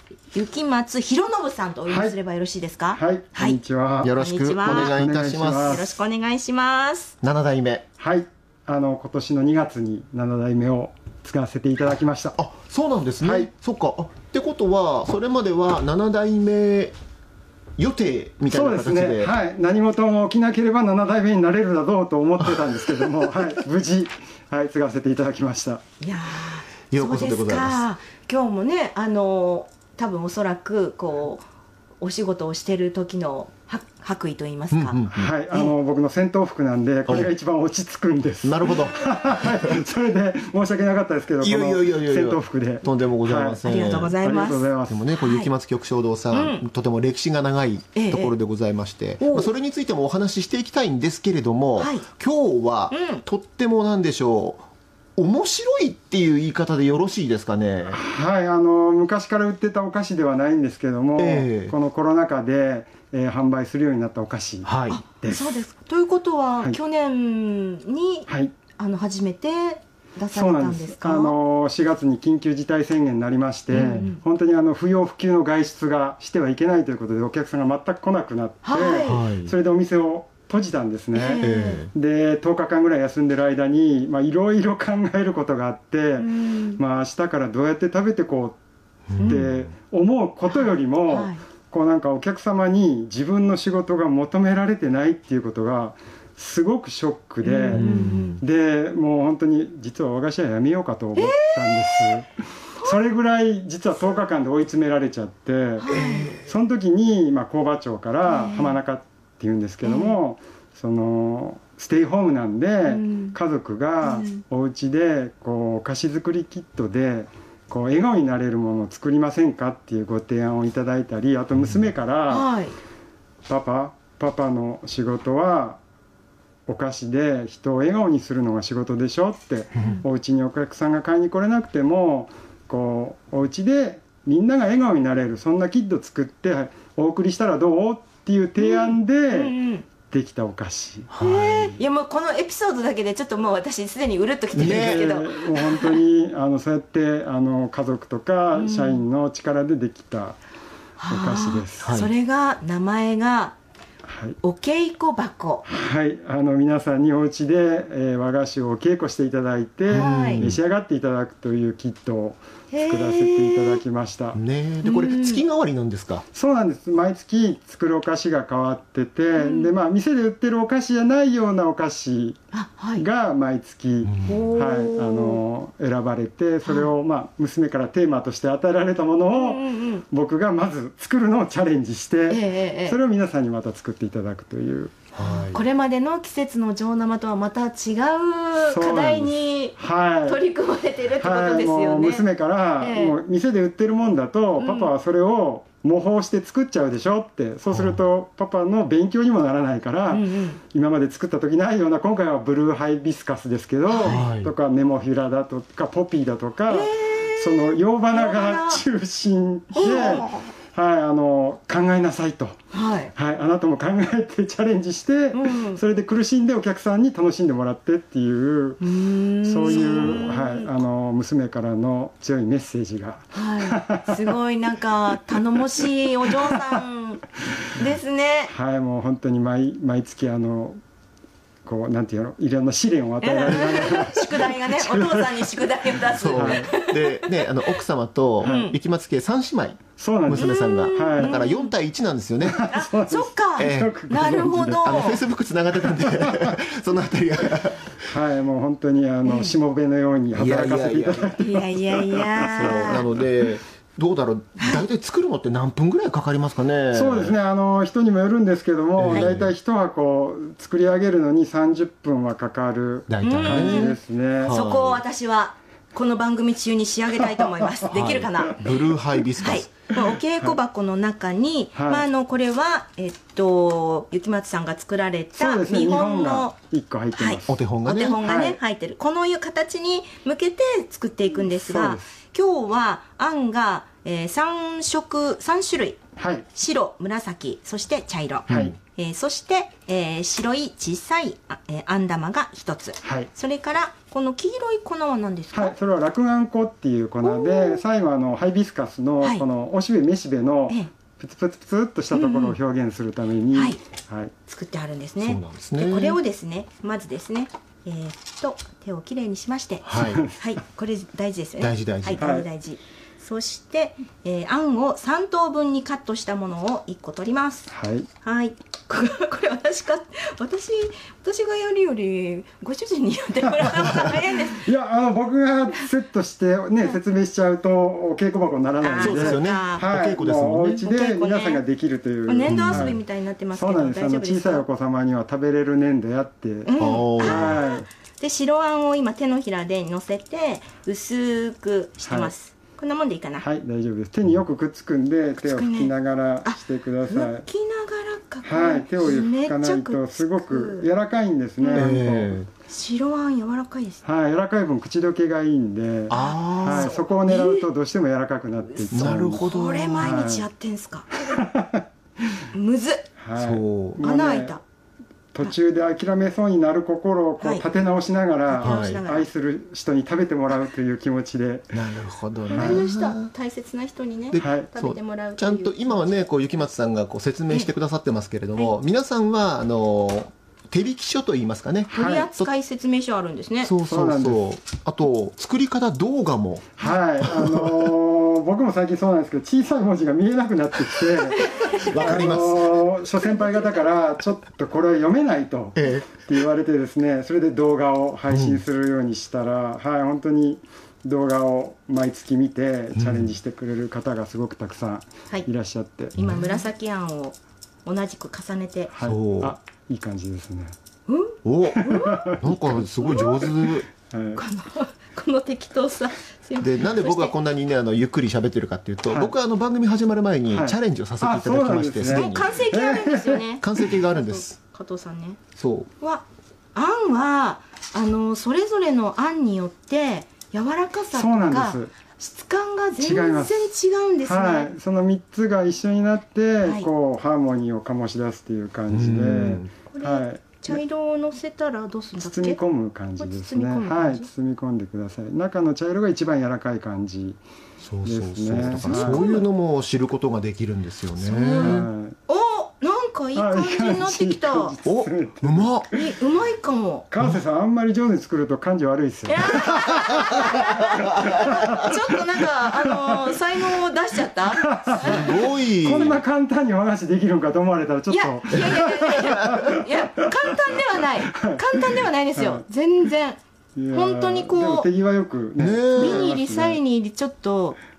雪松弘信さんとお呼びすればよろしいですかはい、こんにちは。よろしこんくにおちは願いいたしお願まいよしす。ろしくお願いします。 7代目。はい、あの今年の2月に7代目を継がせていただきました。あ、そうなんですね。はいそっか。あってことは、それまでは7代目予定みたいそうなです形で。ね。はい、何事も起きなければ7代目になれるだろうと思ってたんですけ ども、はい、無事はい継がせていただきました。いやーようこそでございますか今日もねあのー多分おそらくこうお仕事をしてる時のは白衣といいますか、うんうんはい、あの僕の戦闘服なんでこれが一番落ち着くんです。なるほど。はい、 それで申し訳なかったですけど、こいやのいやいやいやいや戦闘服で。とんでもございませんありがとうござはいい、ありまがすとうございま。ですもね、こう雪松極小堂さん、とても歴史が長いええところでございまして、おうまあそれについてもお話ししていきたいんですけれども、はい今日は、うんとってもなんでしょう、面白いっていう言い方でよろしいですかね。はい、あの昔から売ってたお菓子ではないんですけども、ええこのコロナ禍で、えー販売するようになったお菓子。はい。ですそうですということは、はい去年にはい、あの初めて出さそれうなたんんでですすあかの4月に緊急事態宣言になりまして、うんうん本当にあの不要不急の外出がしてはいけないということでお客さんが全く来なくなって、ははいそれでお店を閉じたんですね、ええで10日間ぐらい休んでる間にまあいろいろ考えることがあって、うんまあ明日からどうやって食べてこえうって思うことよりも、はいこうなんかお客様に自分の仕事が求められてないっていうことがすごくショックで。うんでもう本当に実は和菓子はやめようかと思ったんです、それぐらい実は10日間で追い詰められちゃって、その時に、まあ、工場長からええ浜中っていうんですけども、そのステイホームなんで、ん家族がうんお家でこうお菓子作りキットでこう笑顔になれるものを作りませんかっていうご提案をいただいたりあと娘から、はいパパパパの仕事はお菓子で人を笑顔にするのが仕事でしょってお家にお客さんが買いに来れなくてもこうお家でみんなが笑顔になれるそんなキッド作ってお送りしたらどうっていう提案うんでうんできたお菓子、いやもうこのエピソードだけでちょっともう私すでにうるっときてるんですけでど、もう本当にあのそうやってあの家族とか社員の力でできたお菓子です、はいそれが名前がはいお稽古箱はい、あの皆さんにお家で、えー和菓子をお稽古していただいて、はい召し上がっていただくというキットをへー作らせていただきました、ねえでこれうん月替わりなんですかそうなんです毎月作るお菓子が変わってて、んでまあ店で売ってるお菓子じゃないようなお菓子あはいが毎月、おーはい、あの選ばれてそれを、まあ、娘からテーマとして与えられたものを、うんうんうん僕がまず作るのをチャレンジして、ええええそれを皆さんにまた作っていただくというはいこれまでの季節の情生とはまた違う課題にはい取り組まれてるってことですもようね。娘から、ええもう店で売ってるもんだと、うんパパはそれを模倣して作っちゃうでしょってそうすると、パパの勉強にもならないから、うんうん今まで作った時ないような今回はブルーハイビスカスですけど、はいとかネモフィラだとかポピーだとか、その洋花が中心で、はい、あの考えなさいと。はい。はい、あなたも考えてチャレンジして、うんそれで苦しんでお客さんに楽しんでもらってっていううーんそういう、はい、あの娘からの強いメッセージが、はい。すごいなんか頼もしいお嬢さんです ね。はい、もう本当に毎毎月あのこうなんていうのいろんな試練を与えられながら、宿題がね、お父さんに宿題を出す。そうでねあの奥様とうん雪松家3姉 そうな妹んです。娘さんがはいだから4対1なんですよねあ、そっか。ええよくご存知でなるほどあのフェイスブックつながってたんでそのあたりがはい、もう本当にあのしもべのように働かせていただいて、いやいやいなや。のでどうだろう大体作るのって何分ぐらいかかりますかね そうですね。あの人にもよるんですけども、はい大体一箱作り上げるのに30分はかかる大体感じねですね。うんそこを私はこの番組中に仕上げたいと思いますできるかな、はいブルーハイビスカはいス、、まあお稽古箱の中に、はいまあ、あのこれは、えっと、雪松さんが作られそうたですね見日本本のが1個入ってます、お手本おがね手本がね、はい入ってるこのいう形に向けて作っていくんですそうがで今日はあんが、え3色3種類はい白紫そして茶色、はいえーそして、えー白い小さいあ、えー、あん玉が1つはいそれからこの黄色い粉は何ですか、はい、それは落眼粉っていう粉で最後あのハイビスカスのはいこのおしべめしべのええプツプツプツっとしたところを表現するために、うんはいはい作ってあるんですねそうなんですねこれをですねまずですねえーっと手をきれいにしまして はいこれ大事ですよね大事大事はいは大い事大事、そして、えー、あんを3等分にカットしたものを1個取りますはいはいこ これ私か私私がやるよりご主人にやってもらった方が早 いですいやあの僕がセットしてね説明しちゃうとお稽古箱にならないのでそうですよね、あーはい、お稽古ですもんうおね家お稽で古ね皆さんができるという、粘土遊びみたいになってますそうけど、なんですあ大丈の夫で小すさいかお子様には食べれる粘土やって、うんおーはで白あんを今手のひらで乗せて薄くしてます、こんなもんでいいかい、な、はい、大丈夫です手によくくっつくんで手を拭きながらしてくだ抜きさ、ないがらか、はい、手を拭かないとすごく柔らかいんですね、ええ白あん柔らかいですねはい、柔らかい分口どけがいいんで、あはあ、い、そこを狙うとどうしても柔らかくなっていっちゃうんですなるほどこれ毎日やってんす か、むずっはい、そうもうね穴開いた、途中で諦めそうになる心をこうはい立て直しながら、立て直しながら愛する人に食べてもらうという気持ちで、なるほどわねかりました大切な人にねではい、食べてもらうちゃんと今はねこう雪松さんがこう説明してくださってますけれども、皆さんはあの手引き書といいますかね、取扱説明書あるんですね、そうそうそうなそんうであと作り方動画もはい、あのー僕も最近そうなんですけど小さい文字が見えなくなってきて、わかります、あのー諸先輩方からちょっとこれは読めないと。えって言われてですねそれで動画を配信するようにしたら、はい本当に動画を毎月見てチャレンジしてくれる方がすごくたくさはいんいらっしゃって、今紫あんを同じく重ねてはそうい、あいい感じですね、うんえおなんかすごい上手はこの適当さすいませ でなんで僕がこんなにねあのゆっくり喋ってるかっていうと、はい僕はあの番組始まる前にはいチャレンジをさせていただきまして、あすそうでもなにう完成形あるんですよ ね完成形があるんです加藤さんねそうはあんはあのそれぞれのあんによって柔らかい、さとそうなんかです質感が全違い然ます違うんですねはい、その3つが一緒になって、はいこうハーモニーを醸し出すっていう感じうんこれで、はい、茶色をのせたらどうするんだっけ包み込む感じですねこれ包み込むは感いじ包み込んでください中の茶色が一番柔らかい感じ、そうそうそう、ですねだからそういうのも知ることができるんですよね、はいおなんかいい感じになってきたあいい感じおうまっえうまいかも川瀬さんあんまり上手に作ると感じ悪いですよちょっとなんかあのー才能を出しちゃったすごいこんな簡単にお話できるんかと思われたら ちょっいとやいやいやいやいやいや簡単ではない簡単ではないですよ、はい全然いや本当にこうでも手際よくねねえ見ミに入りサイにに入りちょっと